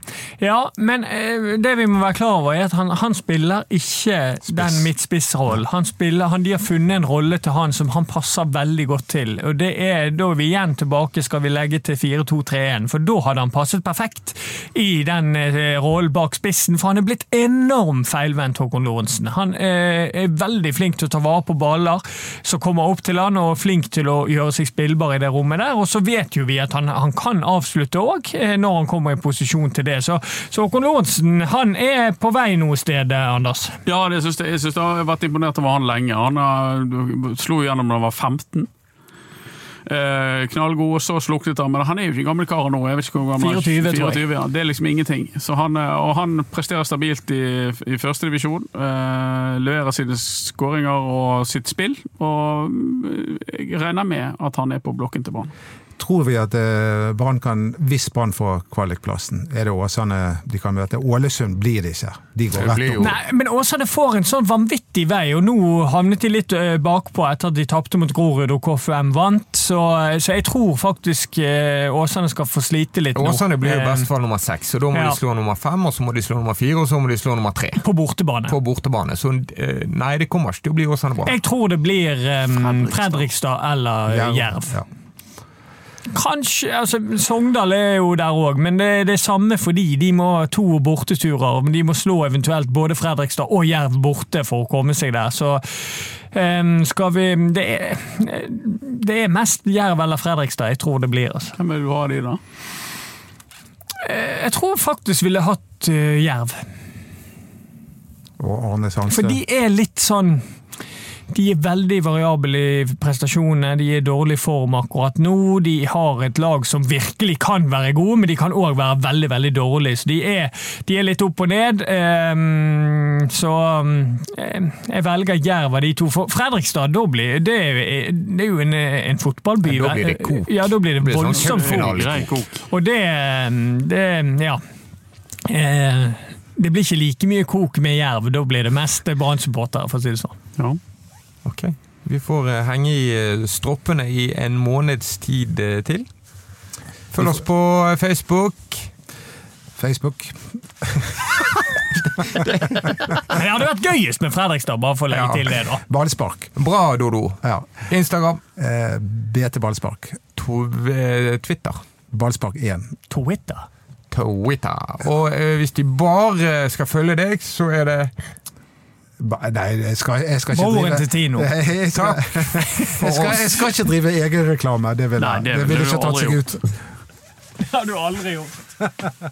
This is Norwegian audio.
Ja, men eh, det vi må være klar over er at han, han spiller ikke den midtspissrollen. Han spiller, han, de har funnet en rolle til han som han passer veldig godt til. Og det er da er vi igjen tilbake skal vi legge til 4-2-3-1, for da hadde han passet perfekt i den eh, rollen bak spissen. For han er blitt enorm feilvendt, Håkon Lorentzen. Han eh, er veldig flink til å ta vare på baller som kommer opp til han, og flink til å gjøre seg spillbar i det rommet der. Og så vet jo vi at han, han kan avslutte òg, når han kommer i posisjon til det. Så, så Håkon Lorentzen han er på vei noe sted, eh, Anders. Ja, det syns jeg, jeg, syns jeg har vært imponert over han lenge. Han har, du, slo gjennom da han var 15. Eh, knallgod, og så sluknet han. Men han er jo ikke gammel kar nå. jeg vet ikke hvor gammel han er. 24, tror jeg. 24, ja. Det er liksom ingenting. Så han, eh, og han presterer stabilt i, i førstedivisjon. Eh, leverer sine skåringer og sitt spill. Og mm, jeg regner med at han er på blokken til Brann. Tror vi at eh, Brann kan, hvis Brann får kvalikplassen, er det Åsane de kan møte? Ålesund blir det ikke. De går Det rett blir opp. jo Nei, men Åsane får en sånn vanvittig vei, og nå havnet de litt eh, bakpå etter at de tapte mot Grorud og KFUM vant, så, eh, så jeg tror faktisk eh, Åsane skal få slite litt nå. Åsane blir i Eh, best fall nummer seks, så da må Ja. de slå nummer fem, og så må de slå nummer fire, og så må de slå nummer tre. På bortebane. På bortebane. Så eh, nei, det kommer ikke til å bli Åsane bra. Jeg tror det blir eh, Fredrikstad. Fredrikstad eller eh, Jerv. Ja. Kanskje, altså Sogndal er jo der òg, men det, det er samme fordi de må ha to borteturer. Men de må slå eventuelt både Fredrikstad og Jerv borte for å komme seg der. Så ehm, skal vi det er, det er mest Jerv eller Fredrikstad jeg tror det blir. altså. Hvem vil du ha de, da? Jeg tror faktisk ville hatt eh, Jerv. Og Arne For Sandstø. de er litt sånn De er veldig variable i prestasjonene. De er i dårlig form akkurat nå. De har et lag som virkelig kan være gode, men de kan òg være veldig veldig dårlige. Så de er, de er litt opp og ned. Ehm, så ehm, jeg velger Jerv av de to. For Fredrikstad, da blir det, er- det er jo en, en fotballby. Ja, da blir vel? det kok. Ja, da blir det, Det blir sånn voldsomt cupfinale. fort. Finale. Grei kok. Og det, mm, det Ja. Eh, Det blir ikke like mye kok med jerv. Da blir det mest Brann-supportere, for å si det sånn. Ja. Ok. Vi får eh, henge i eh, stroppene i en måneds tid eh, til. Følg oss på eh, Facebook. Facebook. Men det hadde vært gøyest med Fredrikstad, bare for å legge Ja. til det, da. Ballspark. Bra, Dodo. Ja. Instagram. Eh, BT Ballspark. To, eh, Twitter. Ballspark 1. Twitter. Twitter. Og eh, hvis de bare skal følge deg, så er det Ba, nei, jeg skal, jeg skal ikke Broren drive til Tino. Jeg, jeg, skal, jeg, skal, jeg skal ikke drive egenreklame. Det vil Nei, jeg det det vil ville du ikke tatt aldri seg ut. Det har du aldri